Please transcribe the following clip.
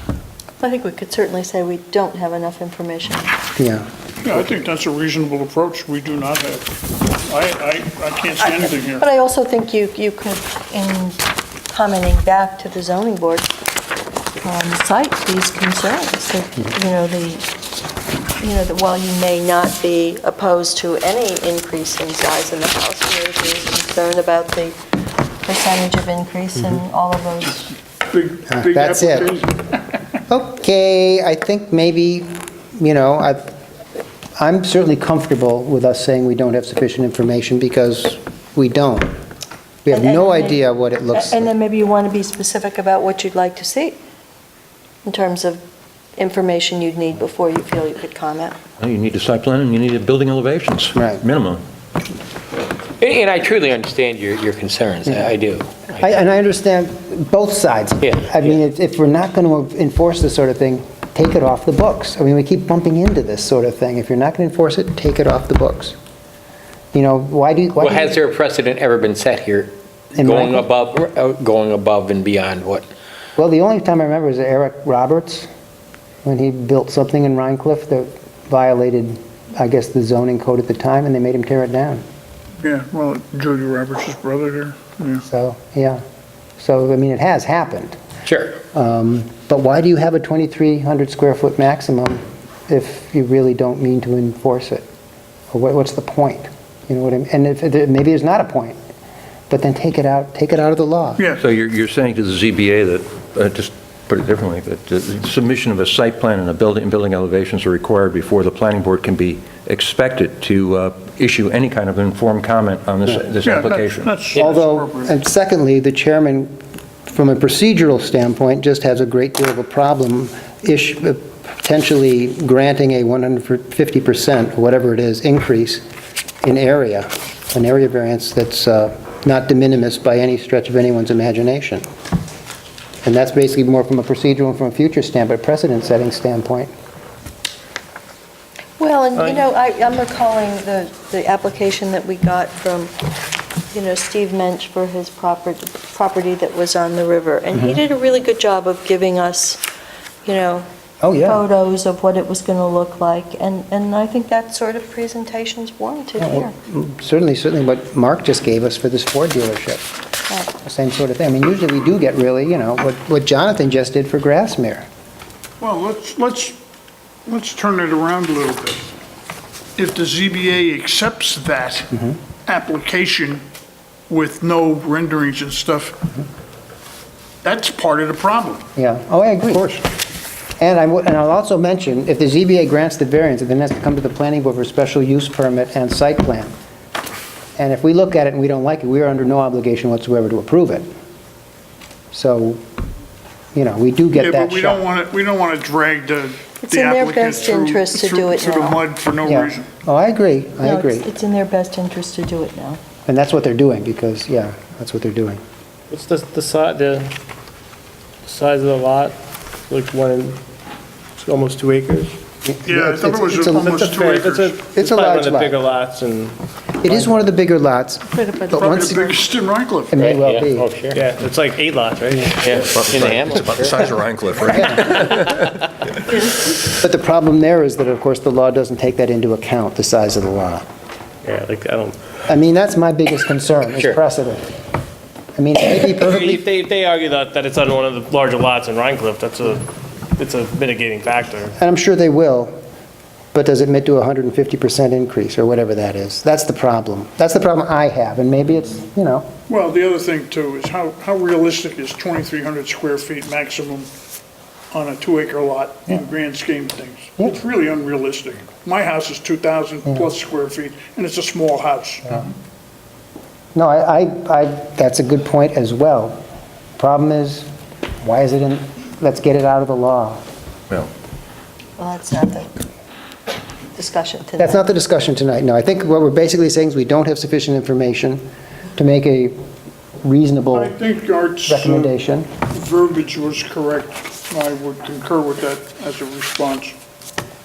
I think we could certainly say we don't have enough information. Yeah. Yeah, I think that's a reasonable approach. We do not have, I, I, I can't see anything here. But I also think you, you could, in commenting back to the zoning board, um, cite these concerns, that, you know, the, you know, that while you may not be opposed to any increase in size in the house, there is concern about the percentage of increase and all of those. Big, Uh, big that's it. application. Okay, I think maybe, you know, I, I'm certainly comfortable with us saying we don't have sufficient information because we don't. We have And- no and- idea what it looks And like. then maybe you want to be specific about what you'd like to see, in terms of information you'd need before you feel you could comment. No, You need a site plan, and you need a building elevations. Right. Minimum. And- And I truly understand your, your concerns, I I do. I- And I understand both sides. Yeah, I mean, if if we're not going to enforce this sort of thing, take it off the books. I mean, we keep bumping into this sort of thing. If you're not going to enforce it, take it off the books. You know, why do, why Well, do- has there a precedent ever been set here, In going Michael? above, uh, going above and beyond what? Well, the only time I remember is Eric Roberts, when he built something in Rhine Cliff that violated, I guess, the zoning code at the time, and they made him tear it down. Yeah, well, Judy Roberts' brother there. So, yeah. So, I mean, it has happened. Sure. Um, But why do you have a 2,300 square foot maximum if you really don't mean to enforce it? Or what- what's the point? You know what I mean? And if, maybe there's not a point, but then take it out, take it out of the law. Yes, So you're, you're saying to the ZBA that, uh, just put it differently, that the submission of a site plan and a building, and building elevations are required before the planning board can be expected to uh, issue any kind of informed comment on this, this yeah, that- application? that's that's Although, appropriate. and secondly, the chairman, from a procedural standpoint, just has a great deal of a problem ish, uh, potentially granting a 150%, or whatever it is, increase in area, an area variance that's uh, not de minimis by any stretch of anyone's imagination. And that's basically more from a procedural and from a future standpoint, precedent-setting standpoint. Well, and, you know, I, I'm recalling the, the application that we got from, you know, Steve Mensch for his property, property that was on the river, and Mm-hmm. he did a really good job of giving us, you know, Oh, photos of what it was going to look like, and, and I think that sort of presentation's warranted Yeah, well, here. Certainly, certainly what Mark just gave us for this Ford dealership. Right. The Same sort of thing. I mean, usually we do get really, you know, what what Jonathan just did for Grassmere. Well, let's, let's, let's turn it around a little bit. If the ZBA accepts that Mm-hmm. application with no renderings and stuff, Mm-hmm. that's part of the problem. Yeah, oh, I agree. Of course. And I would, and I'll also mention, if the ZBA grants the variance, it then has to come to the planning board for special use permit and site plan. And if we look at it and we don't like it, we are under no obligation whatsoever to approve it. So, you know, we do Yeah, get that but we don't shot. want to, we don't want to drag the It's the in their applicant best through- interest to through- do it Through the now. mud for no Yeah. reason. Oh, I agree, I No, agree. it's- It's in their best interest to do it now. And that's what they're doing, because, yeah, that's what they're doing. What's the, the size, the size of the lot? Like one, it's almost two acres? Yeah, I It's- thought it it's was a- almost That's a two fair- that's a- acres. It's a probably large One of lot. the bigger lots and, It is one of the bigger lots, but Probably the once, it biggest in Rhine Cliff. may well Yeah, be. Oh, sure. yeah, it's like eight lots, right? Yeah, in the Hamlet, About the sure. size of Rhine Cliff, right? But the problem there is that, of course, the law doesn't take that into account, the size of the lot. Yeah, like, I don't, I mean, that's my biggest concern, is Sure. precedent. I mean, it may be if perfectly, they, if they argue that, that it's on one of the larger lots in Rhine Cliff, that's a, it's a mitigating factor. and I'm sure they will, but does it do a 150% increase, or whatever that is? That's the problem. That's the problem I have, and maybe it's, you know, Well, the other thing too is how, how realistic is 2,300 square feet maximum on a two-acre lot in grand scheme of things? Yeah. It's really unrealistic. My house is 2,000 plus square feet, and it's a small house. no, I, I, I that's a good point as well. Problem is, why is it in, let's get it out of the law. Well, that's not the discussion today. That's not the discussion tonight, no. I think what we're basically saying is we don't have sufficient information to make a I reasonable think Art's uh, recommendation. verbiage was correct. I would concur with that as a response.